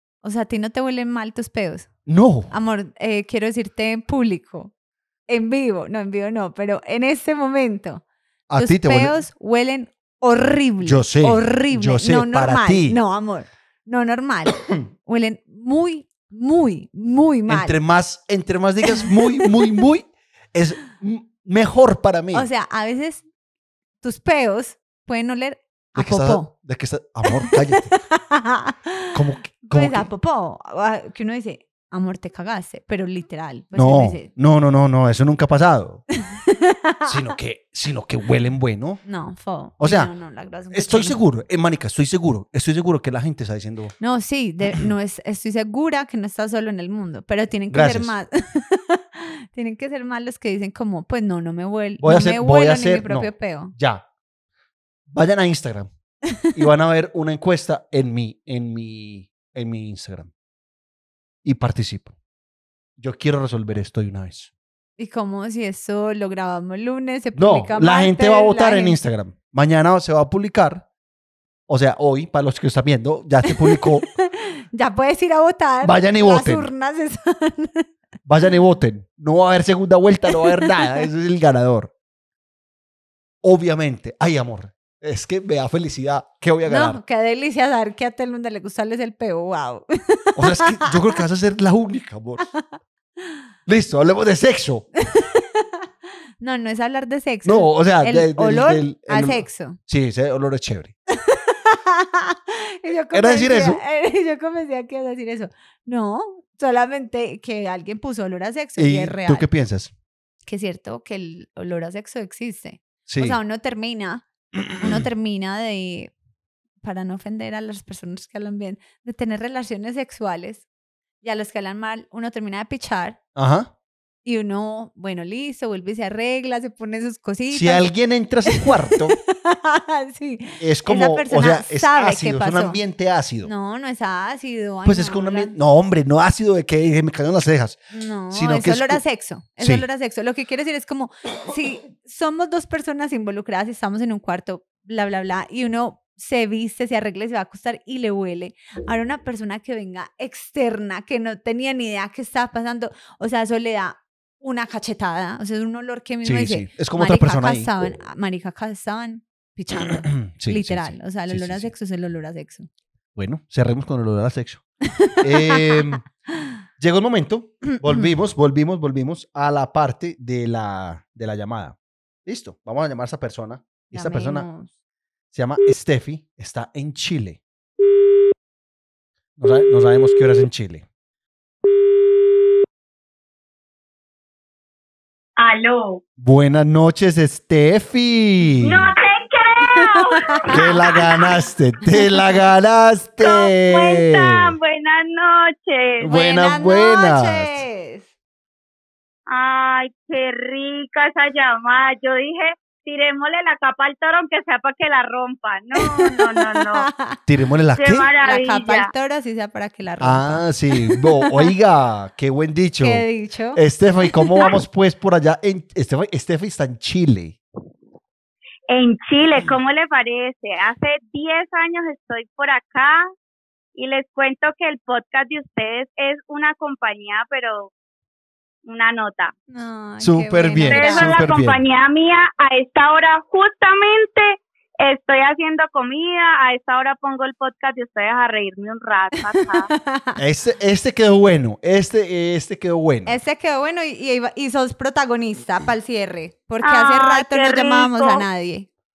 O sea, a ti no te huelen mal tus peos. No. Amor, eh, quiero decirte en público, en vivo, no, en vivo no, pero en este momento, A tus ti te huele- peos huelen horrible. Yo sé, Horrible. yo sé, no para normal. ti. No, amor. No normal. huelen muy, muy, muy mal. Entre más, entre más digas muy, muy, muy, es m- mejor para mí. O sea, a veces tus peos pueden oler a ¿De qué estás- popó. de qué estás- amor, cállate. Como que- como Pues a que- popó. a- Que uno dice, amor, te cagaste. Pero literal. pues, que uno No, dice, no, no, no, no, eso nunca ha pasado. sino, que, sino que huelen bueno. No, fo. O sea, no, no, la grasa es un Estoy cochino". seguro, eh, Manica, estoy seguro, estoy seguro que la gente está diciendo. No, sí, de- no es, estoy segura que no estás solo en el mundo, pero tienen que Gracias. ser más. tienen que ser más los que dicen como, pues no, no me vuelvo, Voy a no hacer- me voy a huelo ni hacer- mi propio no. peo. Ya. Vayan a Instagram y van a ver una encuesta en mi, en mi, en mi Instagram. Y participo. Yo quiero resolver esto de una vez. Y como si eso lo grabamos lunes, se No, publica la martes, gente va a la votar en gente- Instagram. Mañana se va a publicar. O sea, hoy, para los que están viendo, ya se publicó. Ya puedes ir a votar. Vayan y Las voten. urnas están- Vayan y voten. No va a haber segunda vuelta, no va a haber nada. Ese es el ganador. Obviamente. Ay, amor. Es que me da felicidad que voy a ganar. No, qué delicia saber que a todo el mundo le gusta es el peo, wow. O sea, es que yo creo que vas a ser la única, amor. Listo, hablemos de sexo. No, no es hablar de sexo. No, o sea, el de- del- olor del- el a olor. sexo. Sí, ese olor es chévere. Y yo ¿Era decir comencé a- yo comencé aquí a decir eso. No, solamente que alguien puso olor a sexo y, ¿Y es real. tú qué piensas? Que es cierto que el olor a sexo existe. Sí. O sea, uno termina, uno termina de, para no ofender a las personas que hablan bien, de tener relaciones sexuales y a los que hablan mal, uno termina de pichar Ajá. y uno, bueno, listo, vuelve y se arregla, se pone sus cositas. Si alguien entra a ese cuarto sí. Es como, o persona sea, es sabe qué ácido, es un pasó. ambiente ácido. No, no es ácido. ay, pues es que un Laura. ambiente, no hombre, no ácido de que se me cayeron las cejas. No, sino es que es olor cu- a sexo. Es Sí. olor a sexo. Lo que quiero decir es como si somos dos personas involucradas y estamos en un cuarto, bla, bla, bla, y uno se viste, se arregla y se va a acostar y le huele. Ahora una persona que venga externa, que no tenía ni idea qué estaba pasando, o sea, eso le da una cachetada, o sea, es un olor que mismo Sí, dice, sí. Es como otra "Marica, persona acá ahí. estaban, ah, marica, acá estaban pichando, Sí, sí, literal, sí. o sea, el Sí, olor sí, a sí. sexo es el olor a sexo. Bueno, cerremos con el olor a sexo. Em, llegó un momento, volvimos, volvimos, volvimos a la parte de la, de la llamada. Listo, vamos a llamar a esa persona. Esta persona Llamemos. se llama Steffi, está en Chile. No, sabe- no sabemos qué hora es en Chile. Aló. Buenas noches, Steffi. No te creo. Te la ganaste, te la ¿Cómo ganaste. están? Buenas noches. Buenas, buenas. noches. Ay, qué rica esa llamada. Yo dije, tirémosle la capa al toro aunque sea para que la rompa. No, no, no, no. Tirémosle la Qué qué. La capa maravilla. al toro, así sea para que la rompa. Ah, sí. Bo- oiga, qué buen dicho. ¿Qué he dicho? Eh, Estefa, ¿cómo vamos pues por allá? En, Estefa, Estefa está en Chile. En Chile, ¿cómo le parece? Hace 10 años estoy por acá y les cuento que el podcast de ustedes es una compañía, pero una nota. Ay, qué Súper bueno, bien, Ustedes gracias. son la súper bien. compañía mía. A esta hora justamente estoy haciendo comida. A esta hora pongo el podcast de ustedes a reírme un rato. ajá. Este, este quedó bueno. Este, este quedó bueno. Este quedó bueno y, y, y sos protagonista para el cierre, porque Ay, hace rato qué no llamábamos a rico. nadie.